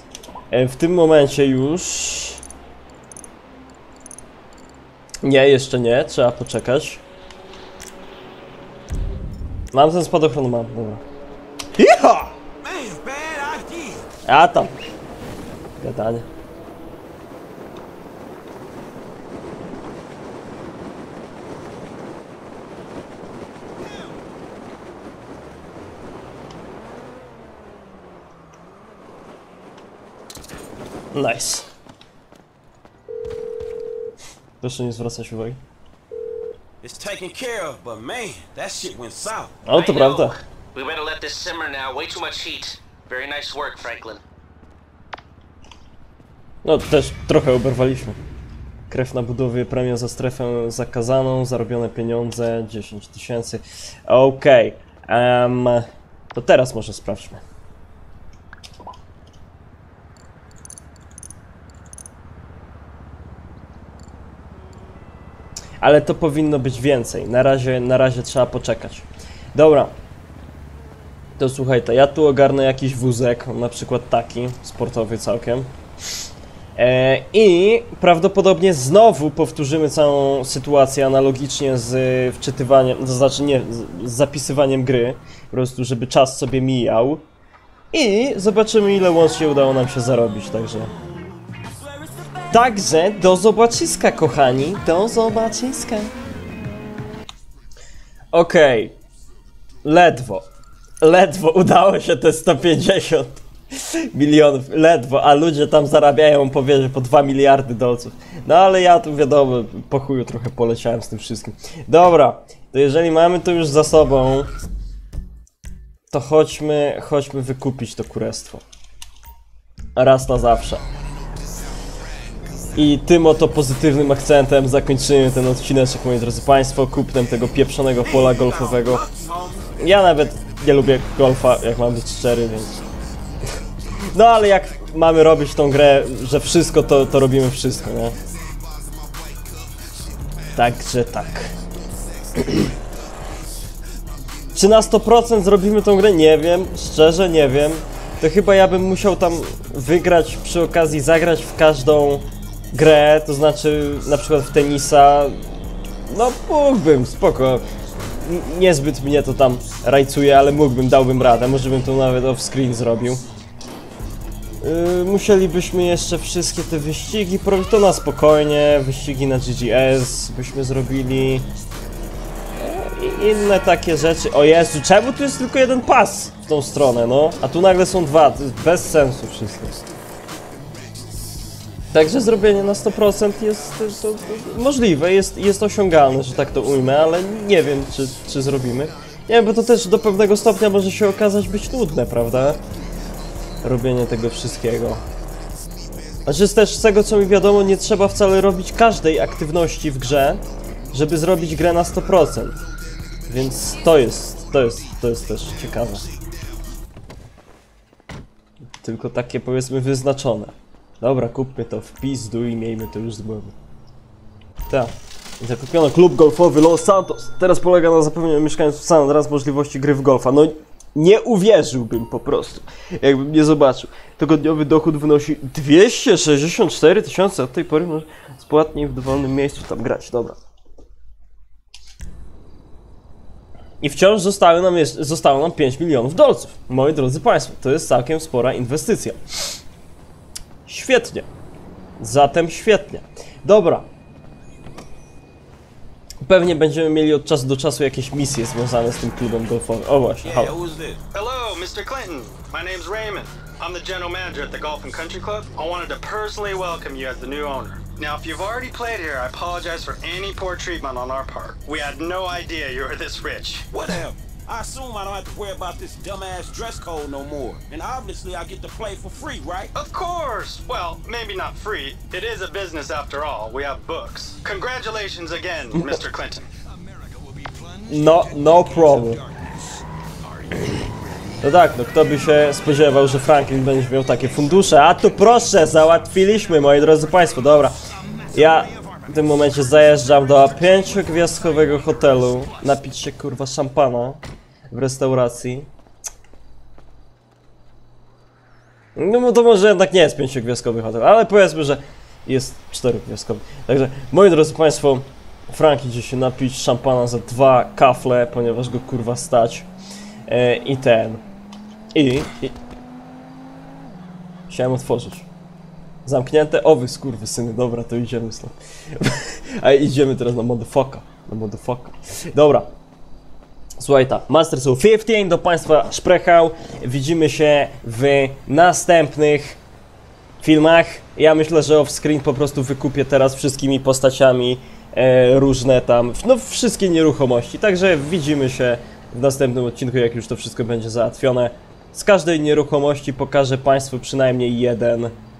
E, W tym momencie już... Nie, jeszcze nie, trzeba poczekać. Mam ten spadochron, mam, dobra. Iha! A tam. Gadanie. Nice. Proszę nie zwracać uwagi. It's taken care of, but man, that shit went south. O, to I prawda. We better let this simmer now. Way too much heat. Very nice work, Franklin. No, też trochę oberwaliśmy. Krew na budowie, premia za strefę zakazaną, zarobione pieniądze 10 tysięcy. Okej. em, to teraz może sprawdźmy. Ale to powinno być więcej. Na razie, na razie trzeba poczekać. Dobra. To słuchaj, to ja tu ogarnę jakiś wózek, na przykład taki, sportowy całkiem. E, I prawdopodobnie znowu powtórzymy całą sytuację analogicznie z wczytywaniem, to znaczy nie, z zapisywaniem gry, po prostu żeby czas sobie mijał. I zobaczymy ile łącznie udało nam się zarobić, także... Także do zobaczyska kochani, do zobaczyska. Okej, ledwo, ledwo udało się te 150 milionów, ledwo, a ludzie tam zarabiają powiedzmy po 2 miliardy dolców. No ale ja tu wiadomo, po chuju trochę poleciałem z tym wszystkim. Dobra, to jeżeli mamy to już za sobą, to chodźmy, chodźmy wykupić to kurestwo. Raz na zawsze. I tym oto pozytywnym akcentem zakończymy ten odcineczek, moi drodzy Państwo, kupnem tego pieprzonego pola golfowego. Ja nawet nie lubię golfa, jak mam być szczery, więc... No ale jak mamy robić tą grę, że wszystko, to, to robimy wszystko, nie? Także tak. Czy na 100% zrobimy tą grę? Nie wiem, szczerze nie wiem. To chyba ja bym musiał tam wygrać, przy okazji zagrać w każdą grę, to znaczy na przykład w tenisa. No mógłbym, spoko. N- Niezbyt mnie to tam rajcuje, ale mógłbym, dałbym radę. Może bym to nawet off-screen zrobił. Yy, musielibyśmy jeszcze wszystkie te wyścigi to na spokojnie, wyścigi na GGS byśmy zrobili Yy, i inne takie rzeczy. O Jezu, czemu tu jest tylko jeden pas w tą stronę, no? A tu nagle są dwa, to jest bez sensu wszystko. Także zrobienie na 100% jest to, możliwe, jest, jest osiągalne, że tak to ujmę, ale nie wiem, czy, czy zrobimy. Nie wiem, bo to też do pewnego stopnia może się okazać być nudne, prawda? robienie tego wszystkiego. Znaczy też z tego co mi wiadomo, nie trzeba wcale robić każdej aktywności w grze, żeby zrobić grę na 100%. Więc to jest, to jest, to jest też ciekawe. Tylko takie powiedzmy wyznaczone. Dobra, kupmy to w pizdu i miejmy to już z głowy. Tak. Zakupiono klub golfowy Los Santos. Teraz polega na zapewnieniu mieszkańców San Andreas możliwości gry w golfa. No nie uwierzyłbym po prostu, jakbym nie zobaczył. Tygodniowy dochód wynosi 264 tysiące. Od tej pory może spłatnie w dowolnym miejscu tam grać. Dobra. I wciąż zostały nam, zostało nam 5 milionów dolców. Moi drodzy Państwo, to jest całkiem spora inwestycja. Świetnie. Zatem świetnie. Dobra. Pewnie będziemy mieli od czasu do czasu jakieś misje związane z tym klubem golfowym. O właśnie, halo. Hello, Mr. Clinton. My name's Raymond. I'm the general manager at the Golf and Country Club. I wanted to personally welcome you as the new owner. Now, if you've already played here, I apologize for any poor treatment on our part. We had no idea you were this rich. Whatever. I assume I don't have to worry about this dumbass dress code no more. And obviously I get to play for free, right? Of course! Well, maybe not free. It is a business after all. We have books. Congratulations again, Mr. Clinton. No, no problem. No tak, no kto by się spodziewał, że Franklin będzie miał takie fundusze, a tu proszę, załatwiliśmy, moi drodzy Państwo, dobra. Ja w tym momencie zajeżdżam do pięciogwiazdkowego hotelu, napić się kurwa szampana w restauracji. No to może jednak nie jest pięciogwiazdkowy hotel, ale powiedzmy, że jest czterogwiazdkowy. Także, moi drodzy Państwo, Frank idzie się napić szampana za dwa kafle, ponieważ go kurwa stać. E, I ten. I, I... Chciałem otworzyć. Zamknięte? O wy syny, dobra, to idziemy stąd. A idziemy teraz na motherfucka. Na motherfucka. Dobra. Słuchaj tak, Master Soul 15 do Państwa szprechał. Widzimy się w następnych filmach. Ja myślę, że off-screen po prostu wykupię teraz wszystkimi postaciami e, różne tam, no wszystkie nieruchomości. Także widzimy się w następnym odcinku, jak już to wszystko będzie załatwione. Z każdej nieruchomości pokażę Państwu przynajmniej jeden,